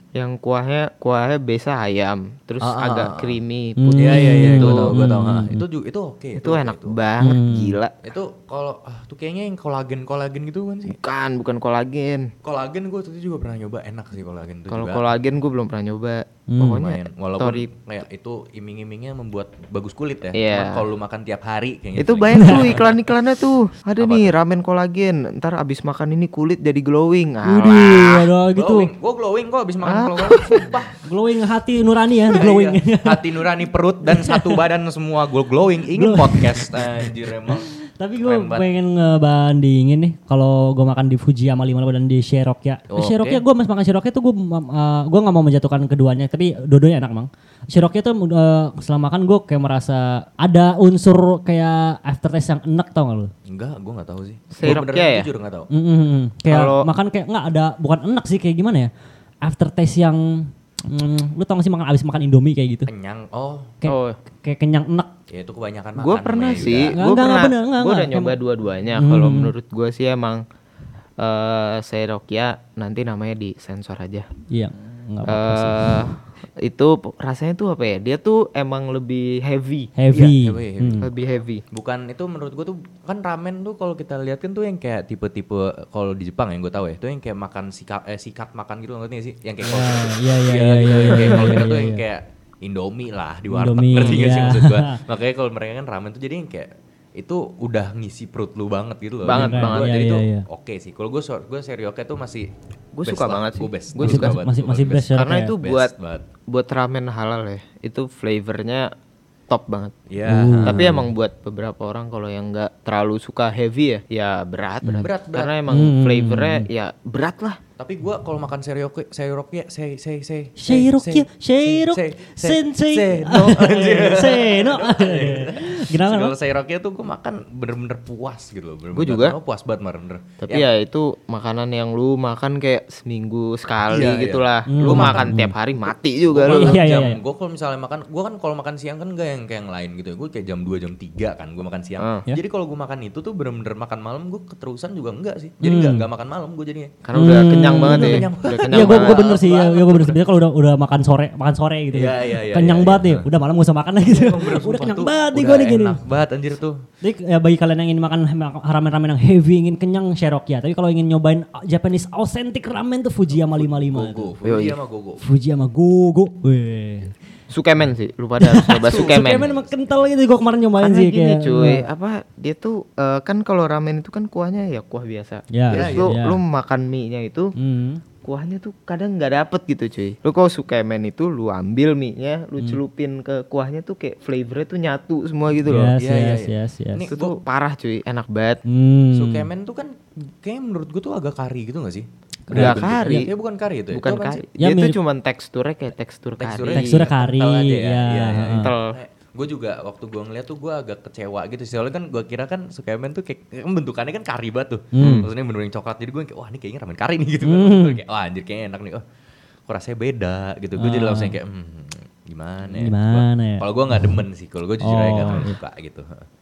yang kuahnya kuahnya biasa ayam, terus Ah, ah, agak ah. creamy, Hmm. putih. Iya iya iya, gue gitu. tau gue tau. Ah, itu juga itu oke. Itu oke, enak itu. banget Hmm. gila. Itu kalau ah, tuh kayaknya yang kolagen kolagen gitu kan sih. Bukan, bukan kolagen. Kolagen gue tuh juga pernah nyoba enak sih kolagen tuh Kalau juga. kolagen gue belum pernah nyoba. Hmm. Pokoknya lumayan walaupun tori kayak itu iming-imingnya membuat bagus kulit ya Iya. Cuman kalau lu makan tiap hari kayak itu gitu. banyak tuh iklan-iklannya tuh. Ada nih ramen kolagen. Ntar abis makan ini kulit jadi glowing. Alah. Widih, ada gitu. Nah, glowing gue glowing kok abis Ah. makan glowing sumpah Glowing hati nurani ya, glowing. Iya. hati nurani perut dan satu badan semua gue glowing ingin podcast anjir emang Tapi gue Keren banget. pengen ngebandingin nih kalau gue makan di Fuji sama Lima dan di Sherokya. Di Oke. Sherokya gue masih makan Sherokya tuh gue gue eh, nggak mau menjatuhkan keduanya, tapi dua-duanya enak mang. Sherokya tuh eh, setelah makan gue kayak merasa ada unsur kayak aftertaste yang enak tau gak lu? enggak gue nggak tahu sih Gua Sirupnya beneran ya? jujur nggak tahu Mm, mm, mm. Kayak Kalau- makan kayak nggak ada bukan enak sih kayak gimana ya? Aftertaste yang mm, lu tau gak sih makan abis makan Indomie kayak gitu? kenyang oh Kayak, Oh. kayak kenyang enak. ya itu kebanyakan makan Gue pernah namanya, sih, Yuda. Enggak, gue enggak, pernah, bener, enggak, gue udah enggak. nyoba dua-duanya. Kalau Hmm. menurut gue sih emang eh Serokya nanti namanya di sensor aja. Iya. nggak apa-apa. eh itu p- rasanya tuh apa ya? Dia tuh emang lebih heavy, Iya, heavy. heavy, heavy. Mm. lebih heavy. Bukan itu menurut gue tuh kan ramen tuh kalau kita lihat kan tuh yang kayak tipe-tipe kalau di Jepang yang gue tahu ya itu yang kayak makan sikat eh sikat makan gitu ngerti gak sih yang kayak kalau- iya, iya, Iya, iya, gitu. iya, Yang iya, kayak kalau iya, kita tuh iya, yang iya. kayak Indomie lah di warteg Indomie, ngerti gak sih iya. maksud gue makanya kalau mereka kan ramen tuh jadi yang kayak itu udah ngisi perut lu banget gitu loh Banget, Menurut banget. gua, Iya, jadi iya, tuh iya. oke sih kalau gue gue serioke tuh masih Gua suka banget sih. gue best Gua Gua suka- banget. masih- Gua masih best ya. Karena Serokya. itu Best buat banget. buat ramen halal ya. Itu flavornya top banget. Iya. Hmm. Tapi emang buat beberapa orang kalau yang nggak terlalu suka heavy ya, ya berat, berat. Berat, berat. Karena emang Hmm. flavornya ya berat lah. tapi gue kalau makan serioke serioke say say say Sherokya, Sherok, ya, Sensei, Sensei, no. Kenapa? Segala Sairokia ya tuh gue makan bener-bener puas gitu loh. bener-bener. Gua juga. Gua puas banget bener. Tapi Iya. ya itu makanan yang lu makan kayak seminggu sekali Iya, iya. gitulah. Hmm. Lu makan tiap hari mati juga lu. Iya, iya, jam, iya. gue kalau misalnya makan, gue kan kalau makan siang kan gak yang kayak yang lain gitu ya. Gue kayak jam 2, jam 3 kan gue makan siang. Ah. Ya. Jadi kalau gue makan itu tuh bener-bener makan malam gue keterusan juga enggak sih. Hmm. Jadi nggak nggak makan malam gue jadinya. Karena udah kenyang banget ya. kenyang Udah kenyang Iya, gue banget. gue bener sih, ya, gue bener sih. Biasanya kalau udah udah makan sore, makan sore gitu. Iya, iya, iya, Kenyang iya, banget iya. nih. Udah malam gak usah makan lagi. gitu. udah Sumpah kenyang tuh, banget nih udah gue nih gini. Enak banget anjir tuh. Jadi ya bagi kalian yang ingin makan ramen-ramen yang heavy, ingin kenyang Sherokya. Tapi kalau ingin nyobain Japanese authentic ramen tuh Fujiyama 55. Gogo, Fuji sama Gogo. Fujiyama Gogo. Weh. Sukemen sih, lu pada harus coba Sukemen. Sukemen emang kental gitu gue kemarin nyobain Karena sih Kan gini kayak. Hmm. cuy, apa dia tuh eh, kan kalau ramen itu kan kuahnya ya kuah biasa. Ya, Terus ya, lu ya. lu makan mie-nya itu Hmm. kuahnya tuh kadang nggak dapet gitu cuy. Lu kalau sukemen itu lu ambil mie-nya, Hmm. lu celupin ke kuahnya tuh kayak flavornya tuh nyatu semua gitu loh. Yes, Iya, iya, yes, iya. yes, yes. Ini- Itu tuh parah cuy, enak banget. Hmm. Sukemen tuh kan kayaknya menurut gue tuh agak kari gitu gak sih? Nggak Bentuknya. kari. Ya bukan kari itu ya. Bukan Itu apaan kari. sih? Ya, dia tuh mirip- cuman teksturnya kayak tekstur Teksturnya, iya. kari. Teksturnya kari, kental aja Iya, ya, heeh. Kental. Gue juga waktu gue ngeliat tuh gue agak kecewa gitu sih. Soalnya kan gue kira kan Sukemen tuh kayak kan bentukannya kan kari banget tuh. Hmm. Maksudnya bener-bener yang coklat. Jadi gue kayak wah ini kayaknya ramen kari nih gitu. Terus Kayak wah anjir kayaknya enak nih. Oh, kok rasanya beda gitu. Gue jadi langsung kayak hmm, gimana ya. Ah. Gua- Gimana ya? Kalau gue gak demen sih. Kalau gue jujur aja gak Oh, terlalu suka gitu.